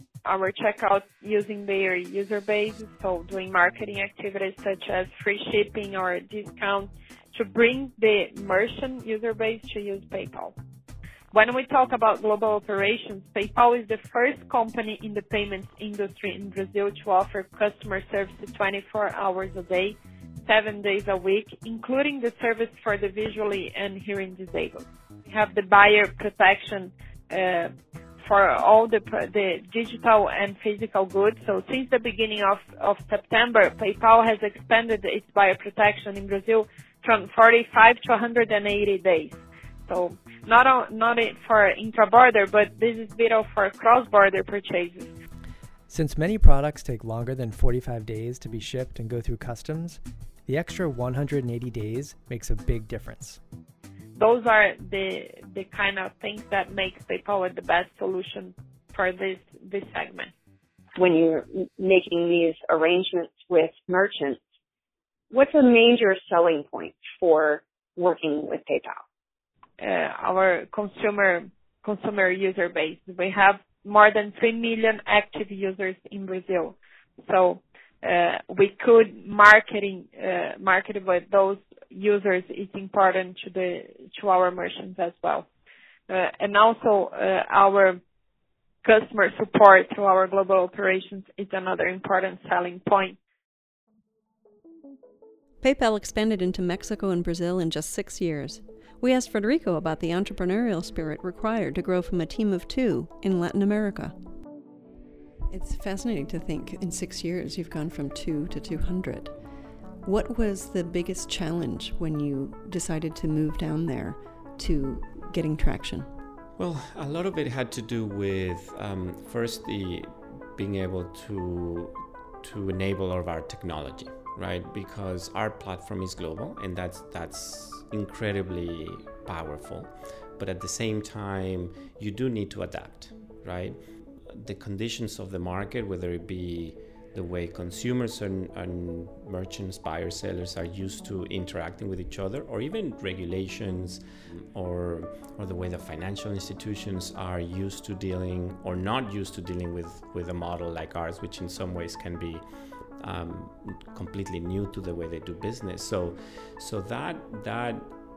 our checkout using their user base, so doing marketing activities such as free shipping or discount to bring the merchant user base to use PayPal. When we talk about global operations, PayPal is the first company in the payments industry in Brazil to offer customer service 24 hours a day seven days a week, including the service for the visually and hearing disabled. We have the buyer protection uh, for all the, the digital and physical goods. So since the beginning of, of September, PayPal has expanded its buyer protection in Brazil from 45 to 180 days. So not not for intra-border, but this is vital for cross-border purchases. Since many products take longer than 45 days to be shipped and go through customs, the extra 180 days makes a big difference. Those are the the kind of things that makes PayPal the best solution for this this segment. When you're making these arrangements with merchants, what's a major selling point for working with PayPal? Uh, our consumer consumer user base. We have more than 3 million active users in Brazil. So uh, we could marketing uh, market with those users is important to our merchants as well, uh, and also uh, our customer support to our global operations is another important selling point. PayPal expanded into Mexico and Brazil in just six years. We asked Federico about the entrepreneurial spirit required to grow from a team of two in Latin America. It's fascinating to think in six years you've gone from two to 200. What was the biggest challenge when you decided to move down there to getting traction? Well, a lot of it had to do with um, first the being able to to enable all of our technology, right? Because our platform is global, and that's that's incredibly powerful. But at the same time, you do need to adapt, right? the conditions of the market, whether it be the way consumers and, and, merchants, buyers, sellers are used to interacting with each other, or even regulations, or or the way the financial institutions are used to dealing or not used to dealing with with a model like ours, which in some ways can be um, completely new to the way they do business. So so that that